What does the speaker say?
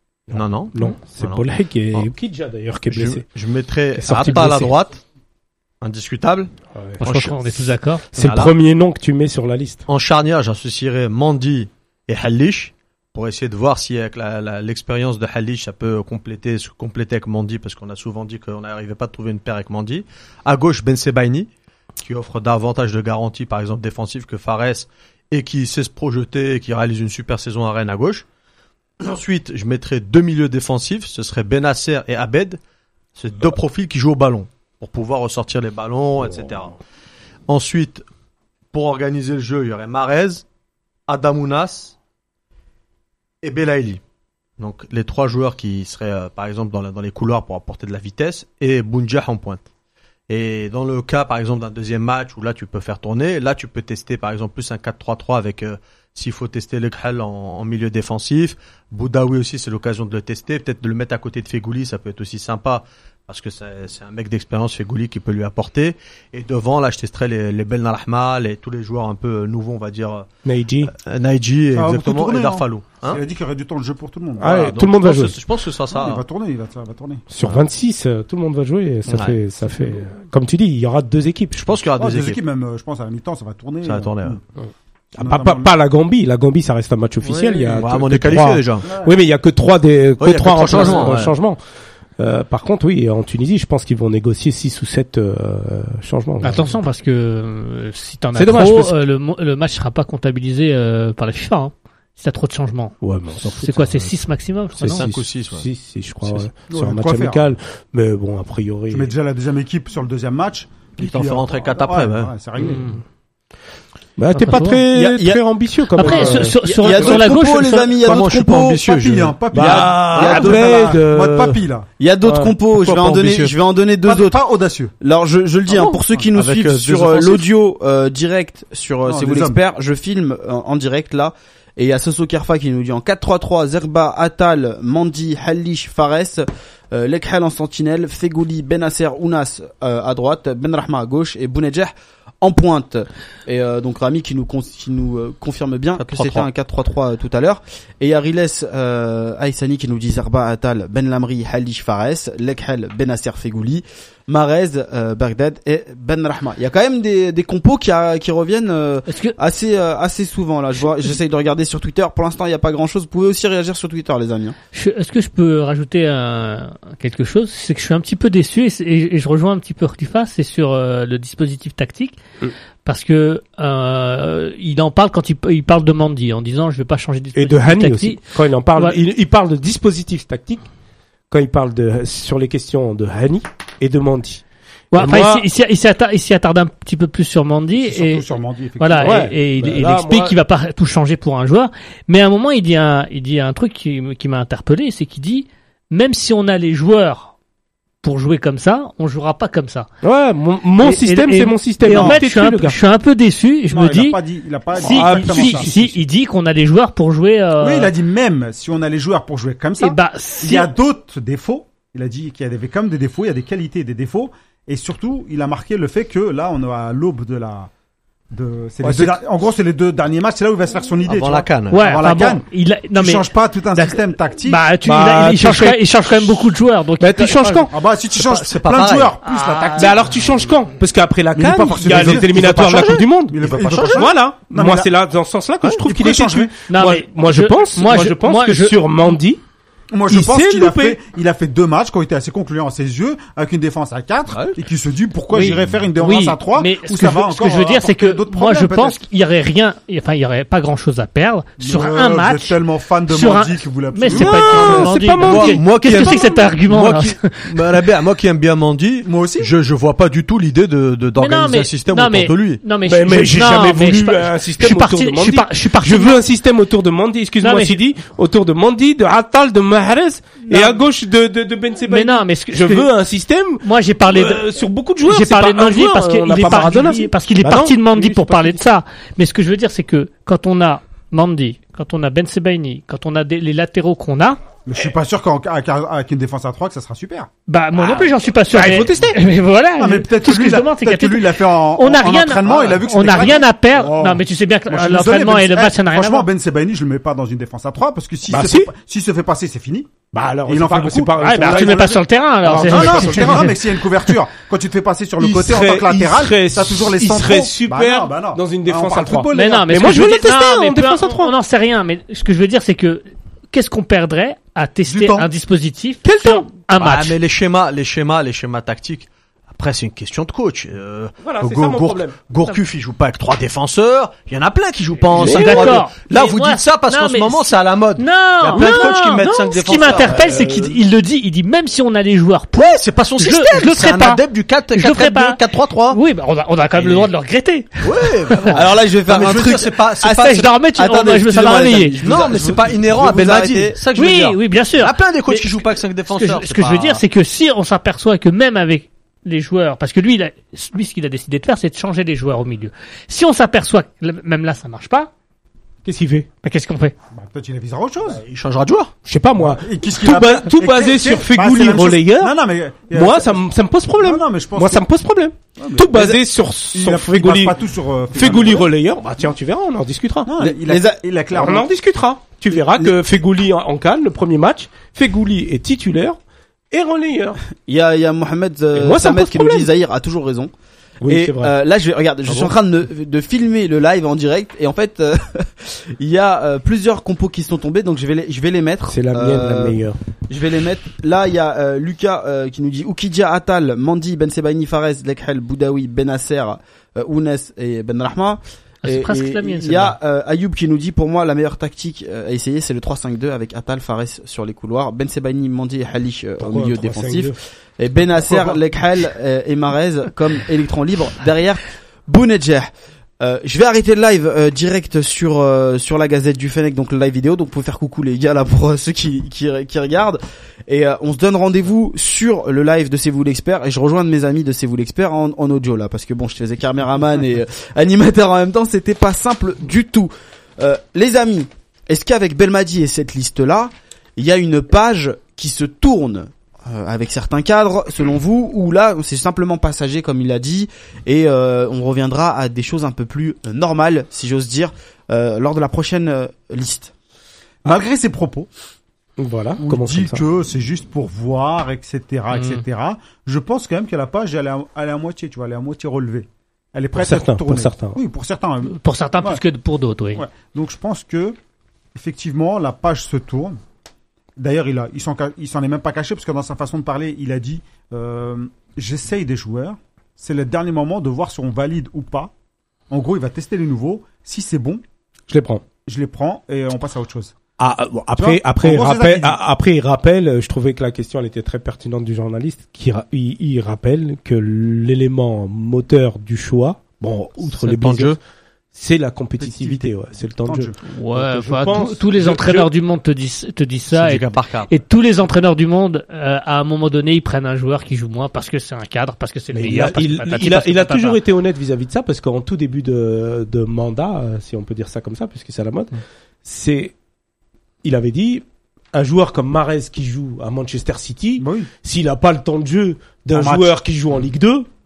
Non, non. Non, c'est non. Polhek et Non. Ukidja d'ailleurs qui est Je, blessé. je mettrais est sorti Attal à blessé. droite. Indiscutable. Ouais. Franchement, on est tous d'accord. C'est Voilà. le premier nom que tu mets sur la liste. En charnière, j'associerais Mandi et Halish pour essayer de voir si avec l'expérience de Halish, ça peut compléter, se compléter avec Mandi parce qu'on a souvent dit qu'on n'arrivait pas à trouver une paire avec Mandi. À gauche, Ben Sebaini qui offre davantage de garanties, par exemple défensive que Fares et qui sait se projeter et qui réalise une super saison à Rennes à gauche. Ensuite, je mettrais deux milieux défensifs, ce serait Benasser et Abed. C'est deux profils qui jouent au ballon pour pouvoir ressortir les ballons, etc. Ensuite, pour organiser le jeu, il y aurait Marez, Adamounas et Belaïli. Donc les trois joueurs qui seraient euh, par exemple dans, la- dans les couloirs pour apporter de la vitesse et Bounjah en pointe. Et dans le cas par exemple d'un deuxième match où là tu peux faire tourner, là tu peux tester par exemple plus un 4-3-3 avec euh, s'il faut tester le Khal en, en milieu défensif. Boudaoui aussi c'est l'occasion de le tester, peut-être de le mettre à côté de Fegouli, ça peut être aussi sympa parce que c'est c'est un mec d'expérience Fegouli qui peut lui apporter. Et devant là je testerai les, les Ben Rahma, les tous les joueurs un peu nouveaux on va dire Naiji. euh, Naiji Ça va exactement tourner, et Darfalou. Hein il a dit qu'il y aurait du temps de jeu pour tout le monde. Ah, Voilà, ouais, donc tout le monde va jouer. Je pense que ça il sera va tourner, il va, ça va tourner. Sur 26, euh, tout le monde va jouer. et Ça Ouais. fait, ça fait, comme tu dis, il y aura deux équipes. Je pense qu'il y aura Ah, deux deux équipes. équipes, même, euh, je pense, à la mi-temps, ça va tourner. Ça va tourner, euh, ouais. Ah, pas, pas, pas la Gambie. La Gambie, ça reste un match officiel. il y a mais on est qualifié trois- déjà. Oui, mais il y a que trois des, que il trois changements, ouais. changements. Euh, par contre, oui, en Tunisie, je pense qu'ils vont négocier six ou sept euh, changements. Attention parce que euh, si t'en as dommage, trop, parce euh, le, le match sera pas comptabilisé euh, par la FIFA. Hein, si t'as trop de changements. Ouais, mais C'est quoi C'est ouais. 6 maximum, je crois, C'est non cinq six- ou six, ouais. six, six, je crois, Six. ouais. Sur un match faire. amical. Mais bon, a priori. Je mets déjà la deuxième équipe sur le deuxième match. Il Et t'en euh, rentrer quatre après, ouais. c'est réglé. Hmm. Bah, t'es Ah, pas très, Il y a- y a- très ambitieux quand Après, même. sur, euh. sur, sur, il y a sur la gauche, compos, les sur- amis, il y a d'autres compos. ambitieux, Papy, je- hein, papy. Bah, Il y a- il y a d'autres- euh, Mode papy, là. Il y a d'autres Ouais. compos, je vais en donner, je vais en donner deux Pas- autres. Pas audacieux. Alors je, je le dis Ah hein, bon pour ceux qui nous Avec, suivent euh, sur euh, l'audio euh, direct sur euh, C'est vous l'expert, je filme euh, en direct là et il y a Soso Kerfa qui nous dit en 4-3-3 Zerba, Atal, Mandi, Hallish, Fares, euh, Lekhal en sentinelle, Fegouli, Benasser, Ounas euh, à droite, Benrahma à gauche et Bounedjah en pointe. Et euh, donc Rami qui nous con- qui nous euh, confirme bien que 4-3-3. c'était un 4-3-3 euh, tout à l'heure. Et il y a Riles euh, Aïsani qui nous dit Zerba, Atal, Ben Lamri, Hallish, Fares, Lekhal, Benasser, Fegouli. Marez, euh, Bagdad et Ben Rahma. Il y a quand même des, des compos qui, a- qui reviennent euh, Est-ce que assez euh, assez souvent là. Je vois, j'essaye de regarder sur Twitter. Pour l'instant, il n'y a pas grand chose. Vous pouvez aussi réagir sur Twitter, les amis. hein. je- est-ce que je peux rajouter quelque chose? C'est que je suis un petit peu déçu et, et- et je rejoins un petit peu Khalifa, c'est sur euh, le dispositif tactique Mm. parce que euh, il en parle quand il, il parle de Mandy en disant je vais pas changer de Et dispositif de Hani tactique. aussi. Quand il en parle, Ouais. il, il parle de dispositif tactique. Quand il parle de, sur les questions de Hani et de Mandy. Ouais, Et enfin, moi- il s'y- il attarde, un petit peu plus sur Mandy Surtout et sur Mandy, effectivement. voilà Ouais. et, et il, Ben il là, explique moi- qu'il va pas tout changer pour un joueur. Mais à un moment, il dit un, il dit un truc qui, qui m'a interpellé, c'est qu'il dit même si on a les joueurs pour jouer comme ça, on jouera pas comme ça. Ouais, mon, mon Et- système, et- c'est mon système. Et en fait, je suis, un, je suis un peu déçu. Je Non, me il a dis, pas dit, il a pas si, dit si, ça. si, il dit qu'on a les joueurs pour jouer. Euh, Oui, il a dit même si on a les joueurs pour jouer comme ça. eh bah, Il si, y a d'autres défauts. Il a dit qu'il y avait quand même des défauts, il y a des qualités et des défauts. Et surtout, il a marqué le fait que là, on est à l'aube de la. De, c'est Ouais, les deux c'est- der- en gros, c'est les deux derniers matchs. C'est là où il va se faire son idée. Avant tu la canne. ouais, avant la bon, canne, il a, non tu mais, changes pas tout un D'accord. système tactique. bah, tu, Bah, il, tu change fais- quand, il change quand même beaucoup de joueurs. Donc, Bah, tu changes quand ah bah si tu changes c'est pas plein de pareil. joueurs plus la Ah. tactique. Mais alors tu changes quand Parce qu'après la Mais il y a les éliminatoires de la. Coupe du Monde. Il est pas- changer. Voilà. Moi, c'est là dans ce sens-là que je trouve il qu'il est. Non, moi, je, pense, moi, je- pense que sur Mandy, Moi, je Il pense qu'il a fait, il a fait deux matchs qui ont été assez concluants à ses yeux, avec une défense à 4, Ouais. et qui se dit pourquoi Oui. j'irais faire une défense oui, à 3, mais où ce ça que, je, va veux- ce encore que je veux dire, c'est que moi, je pense qu'il y aurait rien, enfin, il y aurait pas grand chose à perdre sur Ouais, un Vous match. êtes tellement fan de un- Mandy que vous l'avez Mais c'est pas Non, une c'est pas Mandy. Moi qui Qu'est-ce que c'est que cet argument Moi qui, bah, qui aime bien Mandy, Moi aussi. je, je vois pas du tout l'idée de, de, Mais non, d'organiser mais- un système non, autour mais- de lui. Non mais, Mais- je- mais je- j'ai non, jamais mais voulu je, un je système suis autour parti, de je Mandy. je suis parti. je veux un système autour de Mandy, excuse-moi Non, mais- Sidi, autour de Mandy, de Attal, de Mahrez, et à gauche de, de, de Ben Sebaini. Mais non, mais ce que, Je ce que- veux un système moi j'ai parlé de, euh, sur beaucoup de joueurs. J'ai parlé de Mandy parce qu'il est Maradona. parce qu'il est Bah parti non, de Mandy pour parler de ça. Mais ce que je veux dire, c'est que quand on a Mandy, quand on a Ben Sebaini, quand on a des- les latéraux qu'on a, Mais je suis pas sûr qu'avec avec une défense à 3 que ça sera super. bah moi non plus j'en suis pas sûr. bah, il faut tester. Mais voilà. Ah, mais peut-être tout que ce lui, que il je a- demande, c'est qu'il y a peut-être que lui, il a fait en, on n'a en rien, entraînement, il a vu que on n'a rien à perdre. Oh. Non, mais tu sais bien que l'entraînement et le match, ça n'a rien à Franchement, voir. Ben Sebaini, je le mets pas dans une défense à 3 parce que s'il Bah, se, si. pas- se fait passer, c'est fini. Bah alors, Il en fait beaucoup. pas- bah, là, tu il mets pas a- sur le terrain, alors. Non, non, non, sur le terrain, mais s'il y a une couverture, quand tu te fais passer sur le Il côté en serait- tant que latéral, il serait- t'as toujours les il centraux. serait super Bah non, non. dans une Ah, défense à trois. football, Mais les non, mais, moi, je veux le tester non, en défense à trois. On n'en sait rien, mais ce que je veux dire, c'est que qu'est-ce qu'on perdrait à tester un dispositif Quel sur temps un Ah, match mais les schémas, les schémas, les schémas tactiques. Après, c'est une question de coach. Euh, Voilà, c'est Go- ça mon Gour- problème. Gourcuff, il joue pas avec trois défenseurs. Il y en a plein qui jouent pas en Mais 5 d'accord. Là, Mais vous moi- dites ça parce non, qu'en ce mais moment, c'est à la mode. Non, Il y a plein de non, coachs qui mettent non. cinq Ce qui défenseurs. m'interpelle, c'est qu'il il le dit. Il dit même si on a les joueurs pour. Ouais, c'est pas son Je- système. je le c'est ferai un pas. adepte du 4 Je le ferai 4 pas. 4 3 3 Oui, bah, on a, on a quand même le droit de le regretter. Ouais, bah bon. Alors là, je vais faire Non, mais un je veux truc. dire, c'est pas, c'est Ah, pas, ça, je Attendez, je me suis excusez-moi, les non, mais c'est pas inhérent à vous Belmadi. arrêter. C'est ça que je veux Oui, dire. oui, bien Il sûr. y a plein des coachs Mais- qui jouent pas avec 5 Ce que, défenseurs. je, ce c'est que je veux pas- dire, c'est que si on s'aperçoit que même avec les joueurs, parce que lui, il a, lui, ce qu'il a décidé de faire, c'est de changer les joueurs au milieu. Si on s'aperçoit que même là, ça marche pas, Qu'est-ce qu'il fait bah, qu'est-ce qu'on fait Bah, peut-être il avisera autre chose. Il changera de joueur. Je sais pas moi. Et qu'est-ce Tout, qu'il a- ba- tout basé sur bah, Fegouli relayeur. Non, non, mais. Moi, ça, me- ça me pose problème. Non, non, mais je pense Moi, que- ça me pose problème. Mais- Tout basé sur, sur a- Fegouli, passe pas tout sur. euh, Fegouli relayeur. Bah tiens, tu verras, on en discutera. Non, Les- il a, les a- il a On clairement. en discutera. Tu verras que Fegouli en, en Cannes, le premier match, Fegouli est titulaire et relayeur. Il y a, il y a Mohamed euh, moi, qui nous dit Zahir a toujours raison. Oui, et c'est vrai. euh, là, je regarde, je Ah suis bon en train de, de filmer le live en direct et en fait, euh, il y a euh, plusieurs compos qui sont tombés, donc je vais les, je vais les mettre. c'est la mienne, Euh, la meilleure. Je vais les mettre. Là, il y a euh, Lucas euh, qui nous dit Oukidia Atal, Mandi, Ben Sebaini, Fares, Lekhel, Boudaoui, Ben Nasser, euh, Ounes et Ben Rahma. Ah, c'est Et- presque et la mienne, Il y a euh, Ayoub qui nous dit pour moi la meilleure tactique euh, à essayer c'est le 3-5-2 avec Atal, Fares sur les couloirs, Ben Sebaini, Mandi et Halish euh, au milieu 3-5-2? défensif et Ben Nasser, Pourquoi pas Lekhel et Marez comme électron libre derrière Bounedjah. Euh, je vais arrêter le live euh, direct sur euh, sur la Gazette du Fennec, donc le live vidéo. Donc, vous pouvez faire coucou les gars là pour euh, ceux qui, qui qui regardent. Et euh, on se donne rendez-vous sur le live de C'est vous l'expert. Et je rejoins de mes amis de C'est vous l'expert en, en audio là, parce que bon, je faisais caméraman et animateur en même temps, c'était pas simple du tout. Les amis, est-ce qu'avec Belmadi et cette liste là, il y a une page qui se tourne euh, avec certains cadres, selon vous, ou là c'est simplement passager comme il a dit, et euh, on reviendra à des choses un peu plus euh, normales, si j'ose dire, euh, lors de la prochaine euh, liste. Malgré ses propos, Voilà, il comment dit ça que c'est juste pour voir, etc., etc. Je pense quand même que la page, elle est à, elle est à moitié, tu vois, elle est à moitié relevée. Elle est Pour prête certains, à tourner. pour certains. Oui, pour certains. Pour certains Ouais. plus que pour d'autres, oui. Ouais. Donc je pense que effectivement la page se tourne. D'ailleurs, il a, il s'en, ca- il s'en est même pas caché parce que dans sa façon de parler, il a dit euh, j'essaye des joueurs. C'est le dernier moment de voir si on valide ou pas. En gros, il va tester les nouveaux. Si c'est bon, Je les prends. je les prends et on passe à autre chose. Ah, euh, bon, après, vois, après, en il gros, rappelle, qu'il dit. après, il rappelle, euh, je trouvais que la question, elle était très pertinente du journaliste, qui, il, il rappelle que l'élément moteur du choix, bon, outre les blessures. C'est la compétitivité, ouais, c'est le temps, Temps de jeu. jeu. Ouais, Donc, je enfin, pense- tous- tous les je- entraîneurs je- du monde te disent, te disent C'est ça. Et, cas par cas. et tous les entraîneurs du monde, euh, à un moment donné, ils prennent un joueur qui joue moins parce que c'est un cadre, parce que c'est le il meilleur. a, il, a, il toujours été honnête vis-à-vis de ça parce qu'en tout début de, de mandat, euh, si on peut dire ça comme ça, puisque c'est à la mode, c'est, il avait dit, un joueur comme Mahrez qui joue à Manchester City, Bah oui. s'il n'a pas le temps de jeu d'un match. joueur qui joue en Ligue 2,